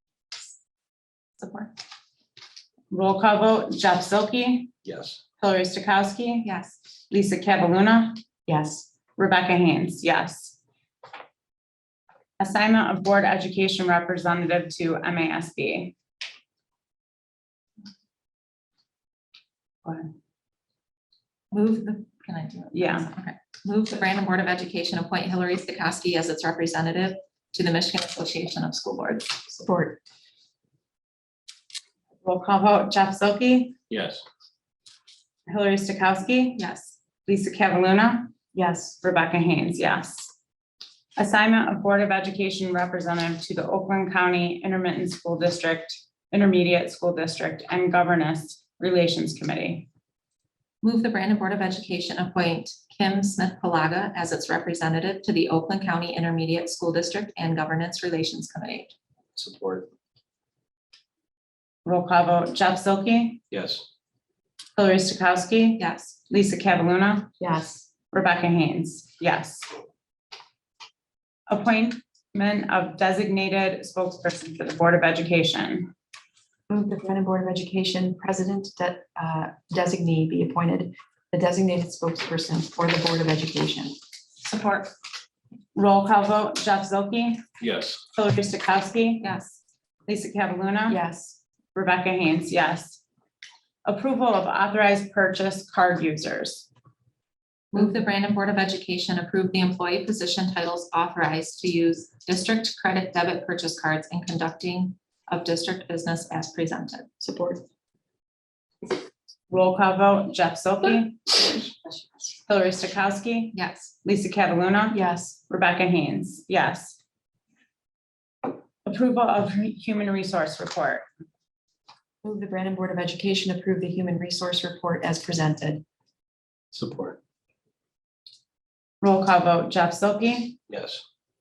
Support. Roll call vote, Jeff Zilke, Yes. Hillary Stokowski, Yes. Lisa Cataluna, Yes, Rebecca Haynes, yes. Assignment of Board Education Representative to MASB. Go ahead. Move the, can I do it? Yeah, Okay. Move the Brandon Board of Education appoint Hillary Stokowski as its representative to the Michigan Association of School Boards. support. roll call vote, Jeff Zilke, Yes. Hillary Stokowski, Yes. Lisa Cataluna, Yes, Rebecca Haynes, yes. Assignment of Board of Education Representative to the Oakland County Intermittent School District, Intermediate School District, and Governance Relations Committee. Move the Brandon Board of Education appoint Kim Smith Palaga as its representative to the Oakland County Intermediate School District and Governance Relations Committee. Support. Roll call vote, Jeff Zilke, Yes. Hillary Stokowski, Yes. Lisa Cataluna, yes. Rebecca Haynes, yes. Appointment of designated spokesperson for the Board of Education. Move the Brandon Board of Education President de- uh, designee be appointed the designated spokesperson for the Board of Education. Support. Roll call vote, Jeff Zilke, Yes. Hillary Stokowski, Yes. Lisa Cataluna. Yes, Rebecca Haynes, yes. Approval of authorized purchase card users. Move the Brandon Board of Education approve the employee position titles authorized to use district credit debit purchase cards in conducting of district business as presented. support. Roll call vote, Jeff Silky, Hillary Stokowski, Yes. Lisa Cataluna. Yes, Rebecca Haynes, yes. Approval of human resource report. move the Brandon Board of Education approve the Human Resource Report as presented. Support. Roll call vote, Jeff Silky, Yes.